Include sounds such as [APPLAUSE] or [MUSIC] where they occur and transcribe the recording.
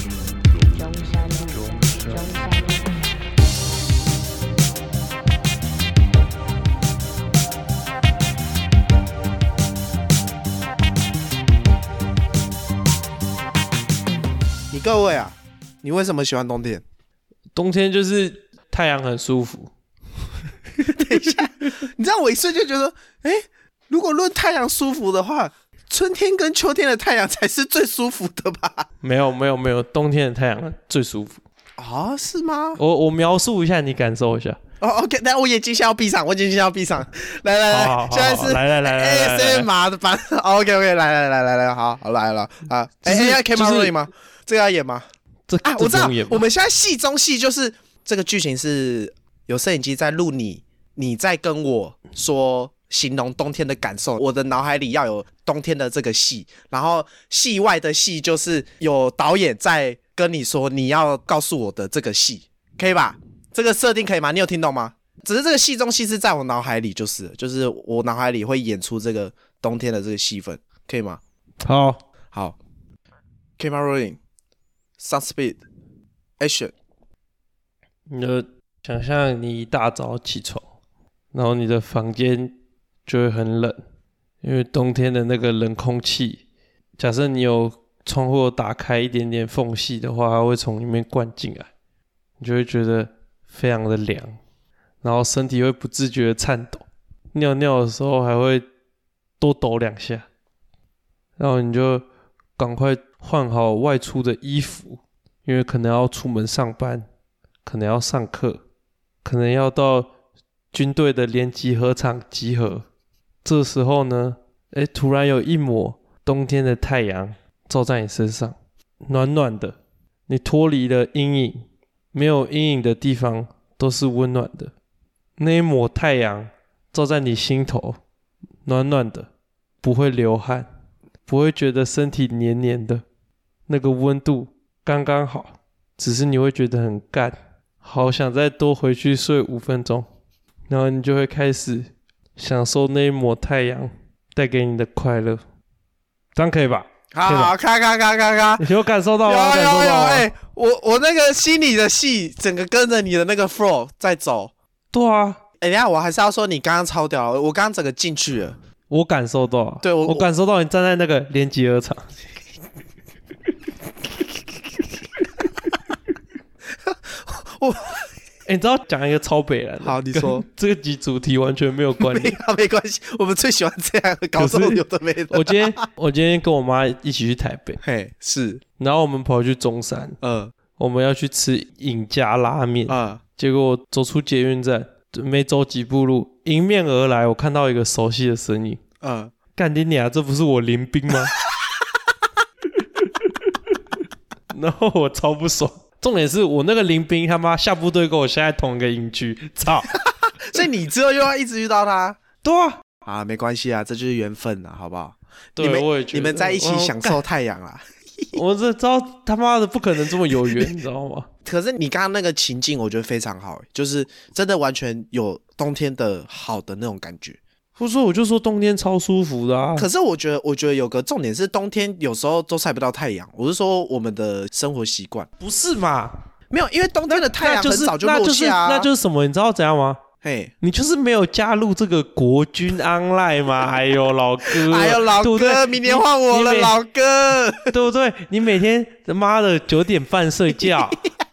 路中山路你各位啊，你为什么喜欢冬天？冬天就是太阳很舒服，你知道我一瞬间觉得，哎、如果论太阳舒服的话，春天跟秋天的太阳才是最舒服的吧？没有没有没有，冬天的太阳最舒服。啊、是吗？我我描述一下，你感受一下。哦，OK，那我眼睛先要闭上，我眼睛先要闭上。来来来，好好好哎现在是来来来来来来来 a 麻的版。OK OK，来来来来来，好，好来了啊。哎、就是要 camera 就是 rolling 吗？这个要演吗？这啊，这我知道不用演，吧我们现在戏中戏就是这个剧情是有摄影机在录你，你在跟我说形容冬天的感受，我的脑海里要有冬天的这个戏，然后戏外的戏就是有导演在跟你说你要告诉我的这个戏，可以吧？这个设定可以吗？你有听懂吗？只是这个戏中戏是在我脑海里，就是就是我脑海里会演出这个冬天的这个戏份，可以吗？好，好，camera rolling, sound speed, action。你就想象你一大早起床，然后你的房间就会很冷，因为冬天的那个冷空气，假设你有窗户打开一点点缝隙的话，它会从里面灌进来，你就会觉得非常的凉，然后身体会不自觉的颤抖，尿尿的时候还会多抖两下，然后你就赶快换好外出的衣服，因为可能要出门上班。可能要上课，可能要到军队的联集合场集合。这时候呢，哎，突然有一抹冬天的太阳照在你身上，暖暖的。你脱离了阴影，没有阴影的地方都是温暖的。那一抹太阳照在你心头，暖暖的，不会流汗，不会觉得身体黏黏的，那个温度刚刚好。只是你会觉得很干，好想再多回去睡五分钟，然后你就会开始享受那一抹太阳带给你的快乐，这样可以吧？好对吧好，咔咔咔咔咔，你 [LAUGHS] 有感受有到吗？感有受有，到吗？哎、我我那个心里的戏，整个跟着你的那个 flow 在走。对啊，哎、等一下我还是要说你刚刚超屌了，我刚刚整个进去了。 [LAUGHS] 我感受到啊，对我我感受到你站在那个连集合 [LAUGHS] 场，我哎、你知道讲一个超北蓝的，好你说跟这个集主题完 [LAUGHS] 全没有关没联。啊，没关系，我们最喜欢这样搞可这种是有的没的。我今天我今天跟我妈一起去台北， [LAUGHS] 嘿是，然后我们跑去中山，嗯我们要去吃尹家拉面。啊结果我走出捷运站，没走几步路，迎面而来，我看到一个熟悉的身影。嗯，干你娘！这不是我林斌吗？然后我超不爽。重点是我那个林斌他妈下部队跟我现在同一个营区，操！所以你之后又要一直遇到他对啊，啊，没关系啊，这就是缘分啊，好不好？对你们我也觉得你们在一起我享受太阳啦。我这招他妈的不可能这么有缘，你知道吗？可是你刚刚那个情境，我觉得非常好，欸就是真的完全有冬天的好的那种感觉。不说我就说冬天超舒服的啊。可是我觉得，我觉得有个重点是，冬天有时候都晒不到太阳。我是说我们的生活习惯不是嘛？没有，因为冬天的太那阳就很是早那落就是下、啊那就是什么？你知道怎样吗？嘿，你就是没有加入这个国军 online 嘛？哎呦，老哥， [LAUGHS] 哎呦，老对不哥，对明天换我你了，每老哥。 [LAUGHS] 对不对？你每天他妈的九点半睡 [LAUGHS] 觉，